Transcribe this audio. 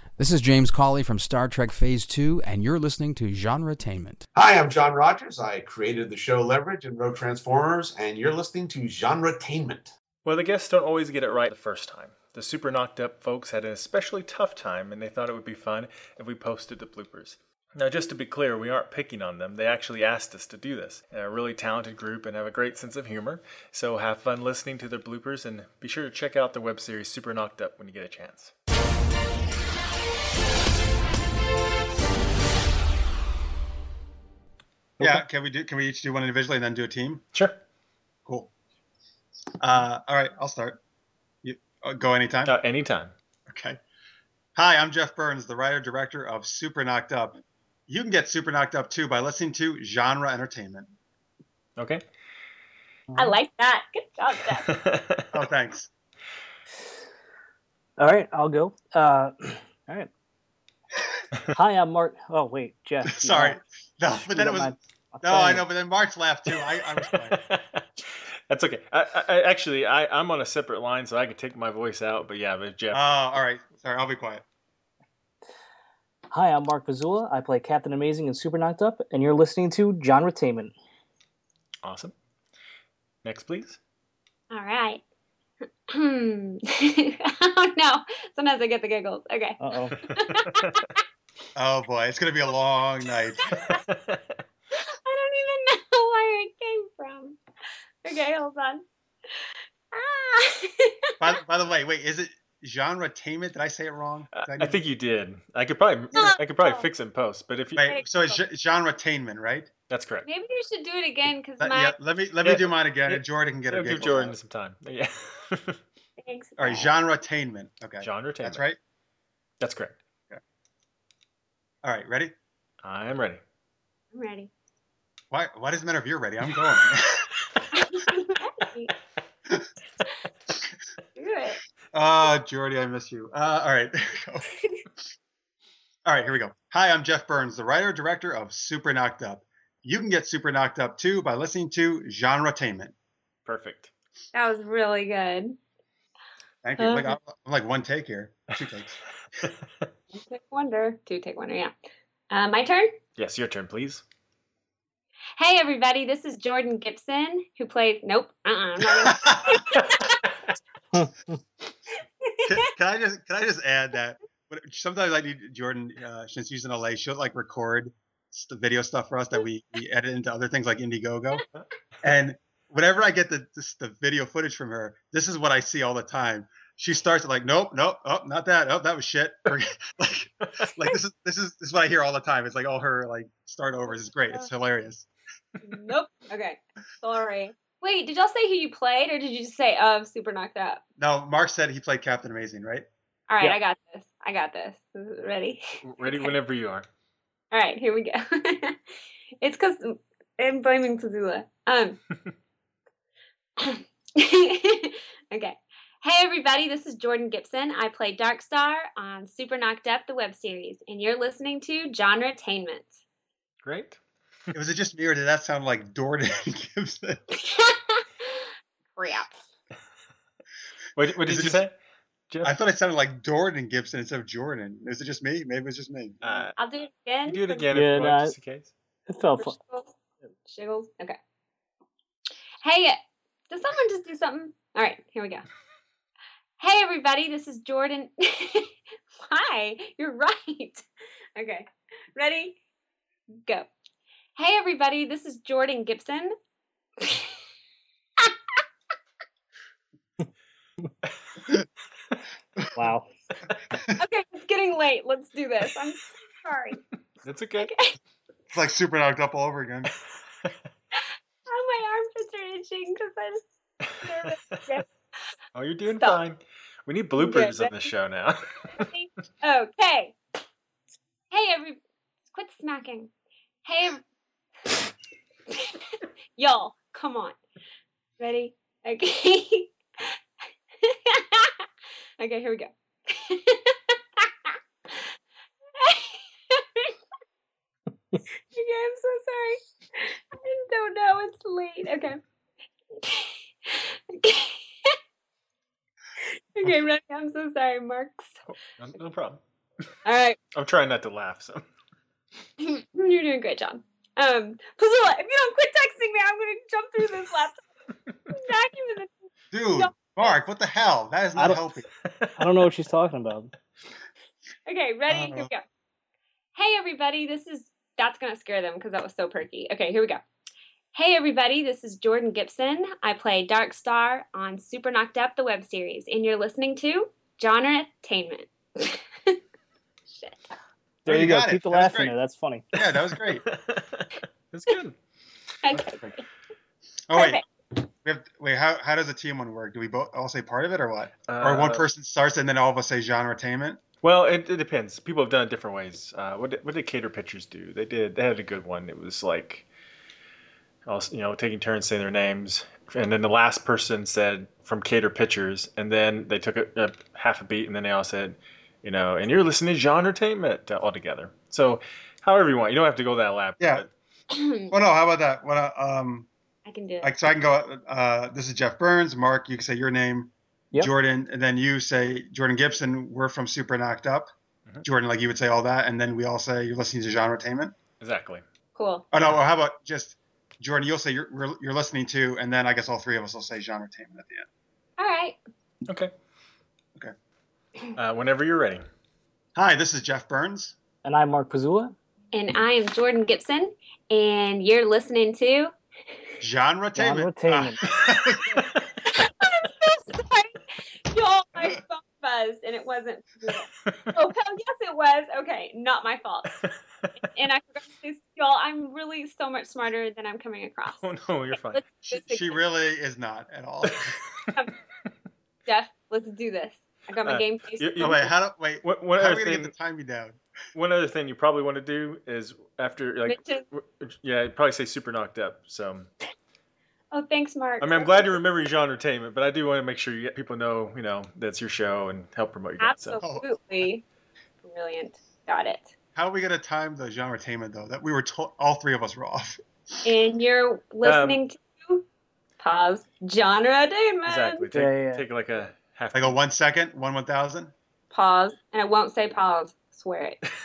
This is James Cawley from Star Trek Phase 2, and you're listening to Genretainment. Hi, I'm John Rogers. I created the show Leverage and wrote Transformers, and you're listening to Genretainment. Well, the guests don't always get it right the first time. The super knocked up folks had an especially tough time, and they thought it would be fun if we posted the bloopers. Now, just to be clear, we aren't picking on them. They actually asked us to do this. They're a really talented group and have a great sense of humor. So have fun listening to their bloopers and be sure to check out the web series Super Knocked Up when you get a chance. Yeah, can we do? Can we each do one individually and then do a team? Sure. Cool. Uh, all right, I'll start. You uh, go anytime. Uh, anytime. Okay. Hi, I'm Jeff Burns, the writer director of Super Knocked Up, you can get super knocked up too by listening to genre entertainment. Okay. I like that. Good job, Jeff. oh, thanks. All right, I'll go. Uh, all right. Hi, I'm Mark. Oh wait, Jeff. Sorry. No, no but then it was. No, I know, but then Mark's laughed too. I, I was like. That's okay. I, I, actually, I, I'm on a separate line, so I could take my voice out. But yeah, but Jeff. Oh, all right. Sorry, I'll be quiet. Hi, I'm Mark Pizzula. I play Captain Amazing in Super Knocked Up, and you're listening to John Retainment. Awesome. Next, please. All right. oh no! Sometimes I get the giggles. Okay. oh. oh boy, it's gonna be a long night. I don't even know where it came from. Okay, hold on. Ah. by, by the way, wait, is it genre attainment. Did I say it wrong? Uh, I, I, think you did. I could probably no, I could probably no. fix in post, but if you Wait, so it's genre attainment, right? That's correct. Maybe you should do it again because let, my Uh, yeah, let me let me yeah. do mine again, and Jordan can get It'll a give Jordan out. some time. Yeah. Thanks. All right, genre attainment. Okay. Genre attainment. That's right. That's correct. Okay. All right, ready? I'm ready. I'm ready. Why? Why does it matter if you're ready? I'm going. do it. Ah, uh, Jordy, I miss you. Uh, all right. all right, here we go. Hi, I'm Jeff Burns, the writer director of Super Knocked Up. You can get Super Knocked Up too by listening to Genre Genretainment. Perfect. That was really good. Thank you. Um, like, I'm, I'm like one take here. Two takes. one take wonder. Two take wonder, yeah. Uh, my turn? Yes, your turn, please. Hey, everybody. This is Jordan Gibson, who plays. Nope. Uh-uh, can, can, I just can I just add that sometimes I need Jordan uh, since she's in LA, she'll like record the video stuff for us that we we edit into other things like Indiegogo, and whenever I get the this, the video footage from her, this is what I see all the time. She starts like, nope, nope, oh, not that, oh, that was shit. like, like this is this is this is what I hear all the time. It's like all her like start overs is great. It's hilarious. nope. Okay. Sorry. Wait, did y'all say who you played, or did you just say of oh, Super Knocked Up? No, Mark said he played Captain Amazing, right? All right, yeah. I got this. I got this. Ready? Ready okay. whenever you are. All right, here we go. it's because I'm blaming Pazula. Um. okay. Hey everybody, this is Jordan Gibson. I play Dark Star on Super Knocked Up, the web series, and you're listening to Genre Attainment. Great was it just me or did that sound like Jordan Gibson? Crap. What, what did you just, say? Jeff? I thought it sounded like Jordan Gibson instead of Jordan. Is it just me? Maybe it was just me. Uh, I'll do it again. do it again, yeah, no, just in case. It felt fun. Shiggles. Okay. Hey, does someone just do something? All right, here we go. Hey, everybody, this is Jordan. Hi, you're right. Okay, ready? Go. Hey, everybody. This is Jordan Gibson. Wow. Okay, it's getting late. Let's do this. I'm sorry. That's okay. It's like super knocked up all over again. Oh, my arms are itching because I just. oh, you're doing Stop. fine. We need bloopers Yeah, on the show now. Okay. Hey, every. Quit smacking. Hey, ev- y'all. Come on. Ready? Okay. okay. Here we go. okay, I'm so sorry. I don't know. It's late. Okay. okay, ready? I'm so sorry, Marks. no, no problem. All right. I'm trying not to laugh. So. You're doing a great job. Um, Priscilla, if you don't quit texting me, I'm gonna jump through this laptop. Back into the Dude, No. Mark, what the hell? That is I not don't- helping. I don't know what she's talking about. Okay, ready? Here Uh-oh. we go. Hey, everybody. This is that's gonna scare them because that was so perky. Okay, here we go. Hey, everybody. This is Jordan Gibson. I play Dark Star on Super Knocked Up, the web series, and you're listening to Genre Attainment. There Oh, you, you go. got it. Keep the That was laugh in great. there. That's funny. Yeah, that was great. That's good. Okay. Oh wait, Perfect. we have, wait. How, how does a team one work? Do we both all say part of it or what? or one Uh, person starts and then all of us say genre attainment? Well, it, it depends. People have done it different ways. Uh, what did, what did Cater Pictures do? They did. They had a good one. It was like, also, you know, taking turns saying their names, and then the last person said from Cater Pictures, and then they took a, a half a beat, and then they all said, you know, and you're listening to Genre Entertainment uh, all together. So, however you want, you don't have to go that elaborate. Yeah. Well, no. How about that? What? uh, Um, I can do it. like so I can go. Uh, this is Jeff Burns. Mark, you can say your name. Yep. Jordan, and then you say Jordan Gibson. We're from Super Knocked Up. Mhm. Jordan, like you would say all that, and then we all say you're listening to genre attainment. Exactly. Cool. Oh no. Or how about just Jordan? You'll say you're we're- you're listening to, and then I guess all three of us will say genre attainment at the end. All right. Okay. Okay. Uh, whenever you're ready. Hi, this is Jeff Burns. And I'm Mark Pazula. And I am Jordan Gibson, and you're listening to Genre attainment. Genretainment. Uh, sorry. Y'all, my phone buzzed and it wasn't. real. Oh, hell yes, it was. Okay, not my fault. And I forgot to say, y'all, I'm really so much smarter than I'm coming across. oh no, you're fine. Let's do she, this she again. really is not at all. Jeff, let's do this. I got my Uh, game face. you- you- oh, wait, how do wait? One, one how are other we gonna thing. get the timing down? One other thing you probably want to do is after like Mention- w- yeah, I'd probably say super knocked up. So Oh, thanks, Mark. I mean, I'm glad you remember your genre entertainment, but I do want to make sure you get people know you know that's your show and help promote your guys. So Absolutely. Brilliant. Got it. How are we gonna time the genre attainment though? That we were to- all three of us were off. And you're listening to Pause Genre Attainment. Um, exactly, take, Yeah, yeah, yeah. take like a half. Like a one second, one one thousand. Pause. And I won't say pause. Swear it.